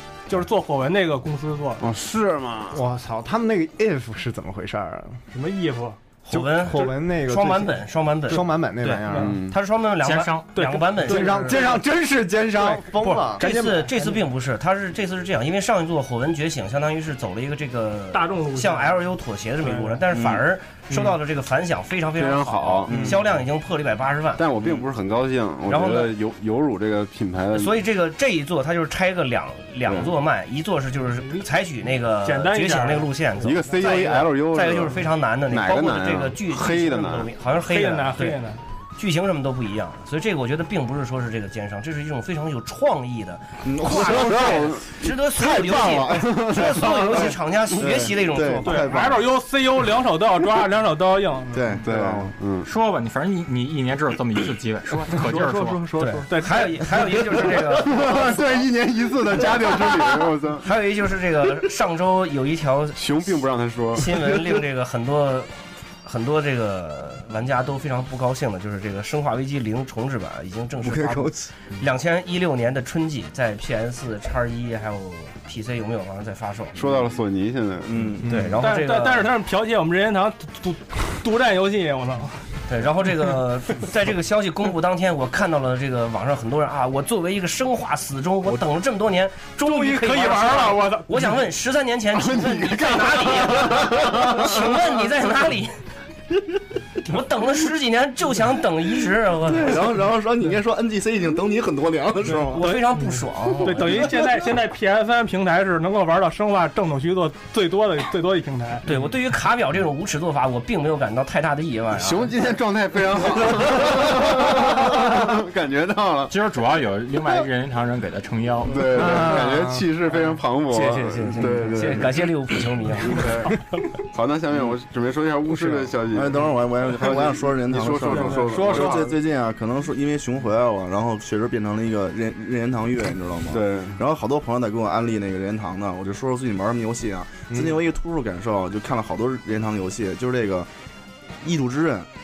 就是做火纹那个公司做的。哦，是吗？我操，他们那个 if 是怎么回事儿啊？什么衣服？就火纹火纹那个双版本，双版本，双版本那玩意儿对嗯它是双版本两奸个商版对两个版本，奸商奸商真是奸商对疯不了这赶紧次买这次并不是，它是这次是这样，因为上一座火纹觉醒相当于是走了一个这个大众路线向 LU 妥协的这么一个路嗯线，但是反而收到的这个反响非常嗯非常常好嗯销量已经破了一百八十万。但我并不是很高兴，我嗯然后觉呢得有有辱这个品牌的，所以这个这一座它就是拆个两两座卖，一座是就是采取那个简单觉一点醒那个路线走，一个再一 C A L U 再一个就是非常难的那哪包个括难啊这个剧黑的剧情什么难都不一好像是黑的的难对黑的难剧情什么都不一样，所以这个我觉得并不是说是这个奸商，这是一种非常有创意的嗯，跨时代的值得所有游太棒了戏，值得所有游戏厂家学习的一种做法。对 l u C U 两手都要抓，两手都要硬。对对，嗯，说吧，你反正你你一年只有这么一次机会，说可劲儿说说说说对，还有一还有一个就是这个 对一年一次的家庭之 旅， 我操！还有一就是这个上周有一条熊并不让他说新闻，令这个很多很多这个玩家都非常不高兴的，就是这个《生化危机零》重置版已经正式发不布高兴，两千一六年的春季在 PS 叉一 E 还有 PC 有没有好像在发售？说到了索尼现在，嗯对然后但这个但但是他们剽窃我们任天堂独独独占游戏，我操！ 对，然后这个在这个消息公布当天，我看到了这个网上很多人啊，我作为一个生化死忠，我等了这么多年，终于终于可以玩玩了了。我操我想问，十三年 前，请问你在哪里？ 请问你在哪里？ 我等了十几年，就想等移植，我对，然后然后说你应该说 NGC 已经等你很多年了，是吗？我非常不爽。对，等于现在现在 PS 三平台是能够玩到生化正统续作最多的最多的平台。对我对于卡表这种无耻做法，我并没有感到太大的意外、啊。熊 今天状态非常 好， 感觉到了。今儿主要有另外一个任天堂人给他撑腰，对对啊感觉气势非常磅礴谢谢谢谢，对对谢谢感谢利物浦球迷。好，那下面我准备说一下巫师的消息。哎，等会儿我我我我想说任天堂你的说事儿说说说我最最近啊，可能是因为熊回来了，然后确实变成了一个任任天堂月，你知道吗？对。然后好多朋友在给我安利那个任天堂的，我就说说最近玩什么游戏啊。嗯最近我一个突出感受，就看了好多任天堂的游戏，就是这个《异度之刃》。